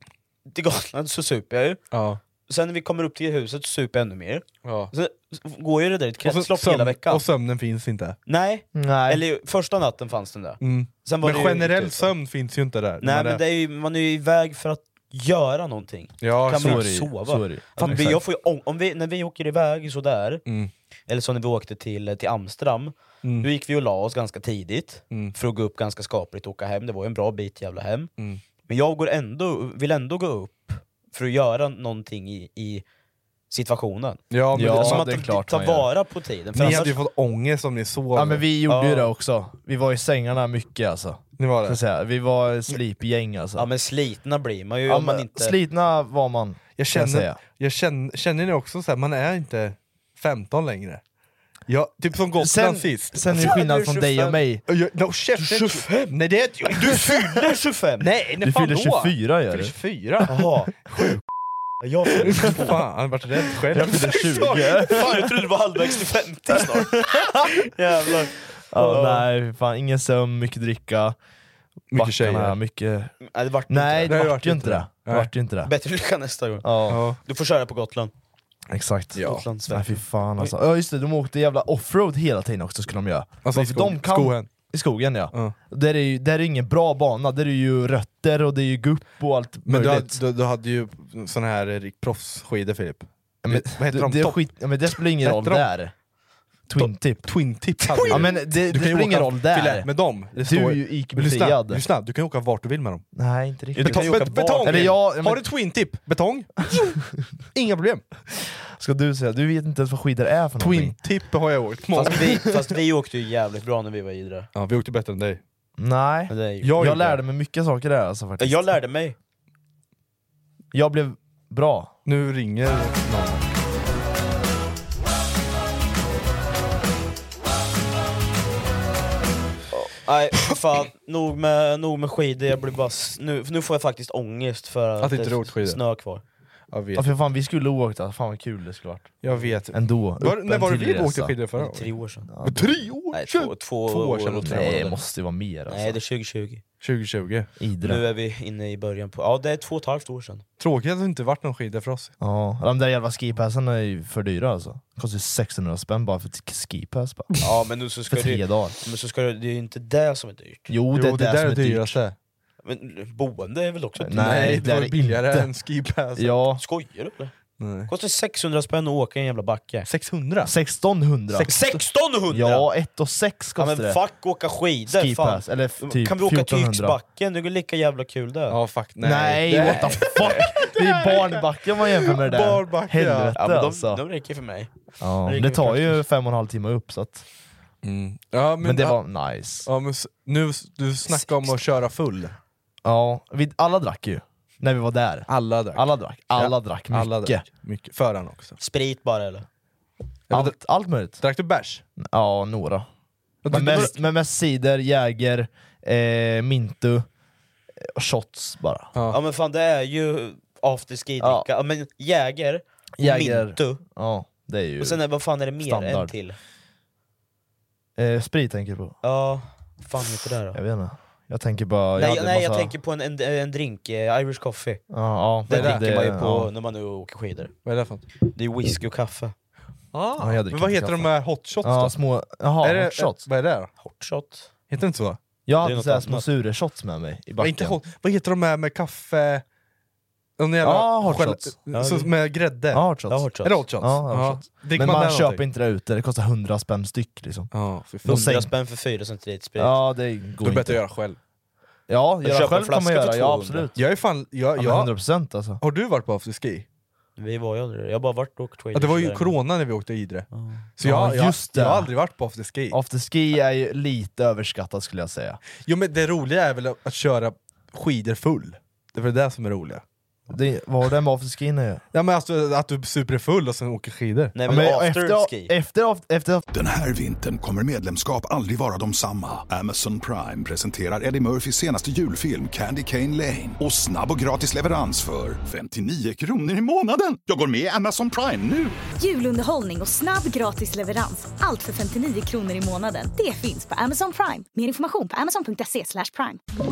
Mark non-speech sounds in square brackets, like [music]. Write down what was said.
till Gotland så super jag ju. Ja. Sen när vi kommer upp till huset så super jag ännu mer. Ja. Sen går ju det där i ett Och, så kretslopp sömn- hela veckan. och sömnen finns inte. Nej, Nej. eller första natten fanns den där. Mm. Sen var Men det ju- generell sömn finns ju inte där. Nej Man men det är ju, man är ju iväg för att göra någonting. Ja, kan så man ju är inte det ju. sova. Så är det ju. Fan, Ja, vi- jag exakt. får ju, ång- om vi, när vi åker iväg sådär, Mm. eller som när vi åkte till, till Amsterdam, Mm. då gick vi och la oss ganska tidigt Mm. för att gå upp ganska skapligt och åka hem. Det var ju en bra bit jävla hem. Mm. Men jag går ändå, vill ändå gå upp för att göra någonting i, i situationen. Ja, men Ja, Det är det, som att det är ta- klart ta man gör. vara på tiden. För ni annars, hade ju fått ångest om ni sov. Ja men vi gjorde ju Ja. det också, vi var i sängarna mycket alltså. Ni var Ska jag det. säga. Vi var slipgäng alltså. ja, men slitna blir man ju Ja, om man men inte... Slitna var man, Jag kan jag känner, säga. jag känner, känner ni också så här, man är inte 15 längre. Ja, typ som Gotland Sen, sist. Alltså, sen är det skillnad från dig och mig. Ja, Jag, no, chef, du 25? Nej det är inte jag. Du fyller... Det är 25! Nej, nej Du fan fyller då? 24 Jag gör fyller du. 24? Jaha. Jag fan, jag vart rädd själv. Jag fyller [laughs] 20. Fan, jag trodde du var halvvägs till 50 snart. [laughs] Jävlar. Ja, nej, fan, ingen sömn, mycket dricka. Backarna, Mycket tjejer. Mycket... Nej, det vart Nej, inte det det vart ju inte det. Det Nej. vart ju inte det. det. Bättre lycka nästa gång. Ja, Ja. Du får köra på Gotland. exakt. Ja. Gotlands Nej fy fan alltså. Ja just det, de åkte jävla offroad hela tiden också skulle de göra. Alltså, i För skogen. de kan... Skogen. I skogen ja. Ja. Där är ju där är ingen bra bana, där är ju rötter och det är ju gupp och allt Men du, hade- möjligt. du, du hade ju såna här eh, proffsskidor Filip. Ja, men, vad heter de? det, det, Topp- skit, ja, men det spelar ingen roll Vad heter där. Twin tip. Twin tip hade Ja du. men det, det Du kan ju spelar ingen åka roll där. filä med dem. Det Du står är ju lyssna, IQ-befriad. lyssna, du kan ju åka vart du vill med dem. Nej inte Du riktigt. kan ju åka Bet- betong! bak. Eller ja, ja, men- Har du twin tip? Betong? Inga problem. Ska du säga, du vet inte ens vad skidor är för Twin någonting. tip har jag åkt. Många. Fast vi, fast vi åkte ju jävligt bra när vi var i Idre. Ja, vi åkte bättre än dig. Nej. Men det är ju- Jag, gjorde lärde mig mycket saker där alltså faktiskt. Jag lärde mig. jag blev bra. Nu ringer någon. Nej, fan. Nog med, nog med skidor, jag blir bara... s- Nu, för nu får jag faktiskt ångest för att, Att inte du åkt skidor? snö kvar. Jag Ja, för fan, vi skulle åkt, alltså. fan vad kul det skulle varit. Jag vet. Ändå. Var- upp när en var det till vi åkte resa. skidor förra året? Tre år sedan. Ja, Tre år Nej, två, två, Två år sedan och och tre tre år. månader. Det måste ju vara mer, alltså. Nej, det är 2020. 2020. Idre. Nu är vi inne i början på... Ja, det är två och ett halvt år sedan. Tråkigt att det inte varit någon skida för oss. Ja, de där jävla skipassen är ju för dyra alltså. Kostar ju 1600 spänn bara för ett skipass bara. Ja, men nu så ska För tre det, dagar. Men så ska det, det är ju inte det som är dyrt. Jo, det är det, som är dyrt. Men boende är väl också dyrt? Nej, det är det inte. skipass. Ja. Skojar du eller? Nej. Kostar 600 spänn att åka i en jävla backe. 600? 1600! 1600! Ja, 1 och 6 Ja, kostar men fuck åka skidor! Skipass, fan. eller f- typ kan vi åka till 1400? Yxbacken? Det är lika jävla kul där. Ja, fuck Nej, what the [laughs] fuck! Det är barnbacken man jämför med det där. Barnbacken, ja. Helvete Ja, men de- alltså. de räcker för mig. Ja, Det räcker det för tar ju fem och en halv timme upp så att... Mm. Ja, men, det var nice. Ja, men s- nu, s- du snackar om att köra full. Ja, vi, alla drack ju. När vi var där. Alla drack. Alla drack, alla Ja, drack mycket. alla drack mycket. Föraren också. Sprit bara eller? Allt, allt möjligt. Drack du bärs? Ja, några. du- Men mest, men mest cider, Jäger, eh, Mintu, eh, och shots bara. Ja. men fan det är ju afterski Ja. dricka. Ja. men Jäger, Jäger. Jäger, Mintu, Ja, det är ju och sen är, vad fan är det mer än standard. till? eh, sprit tänker du på? Ja, fan heter det då? Jag vet inte. Jag tänker bara... nej, hade nej jag massa- tänker på en, en, en drink, eh, Irish coffee. Ja, ja, Den det- dricker man ju det- på ja. när man nu åker skidor. Vad är det för något? Det är whisky och kaffe. Ah, Ja, jag dricker men vad inte heter kaffe. de här hot shots Ja, då? små... Jaha, är det, hot shots. eh, Vad är det då? Hot shot. Heter det inte så? Jag Det är hade något såhär små annat. sura shots med mig i Men backen. inte hot, vad heter de här med kaffe... De jävla Ja, hot själv- shots. så- Med grädde? Ja, hot shots. Ja, hot shots. Är det hot shots? Ja, hot shots. Dricker Men man, där köper någonting? inte det ute, det kostar 100 spänn styck liksom. Ja, för fan. De 100 säger- spänn för fyra centiliter sprit. Ja, det går Då är det inte. bättre att göra själv. Ja, köpa en göra själv kan man flaska för göra, ja 200. absolut. Jag är fan... Jag, Ja, jag, men 100% alltså. har du varit på afterski? Vi var ju aldrig det. Jag har bara varit och åkt skidor. Ja, det var så ju där. corona när vi åkte i Idre. Ja. Så Ja, jag, jag, just det. jag har aldrig varit på afterski. Afterski är ju lite överskattat skulle jag säga. Jo men det roliga är väl att köra skidor full. Det är väl det som är roliga. Det, vad har det med afterskin att göra? Ja men alltså att du super full och sen åker skidor. Nej Ja, men, men afterski. efter, efter, efter, efter Den här vintern kommer medlemskap aldrig vara de samma. Amazon Prime presenterar Eddie Murphys senaste julfilm Candy Cane Lane. Och snabb och gratis leverans för 59 kronor i månaden. Jag går med i Amazon Prime nu! Julunderhållning och snabb gratis leverans. Allt för 59 kronor i månaden. Det finns på Amazon Prime. Mer information på amazon.se slash prime.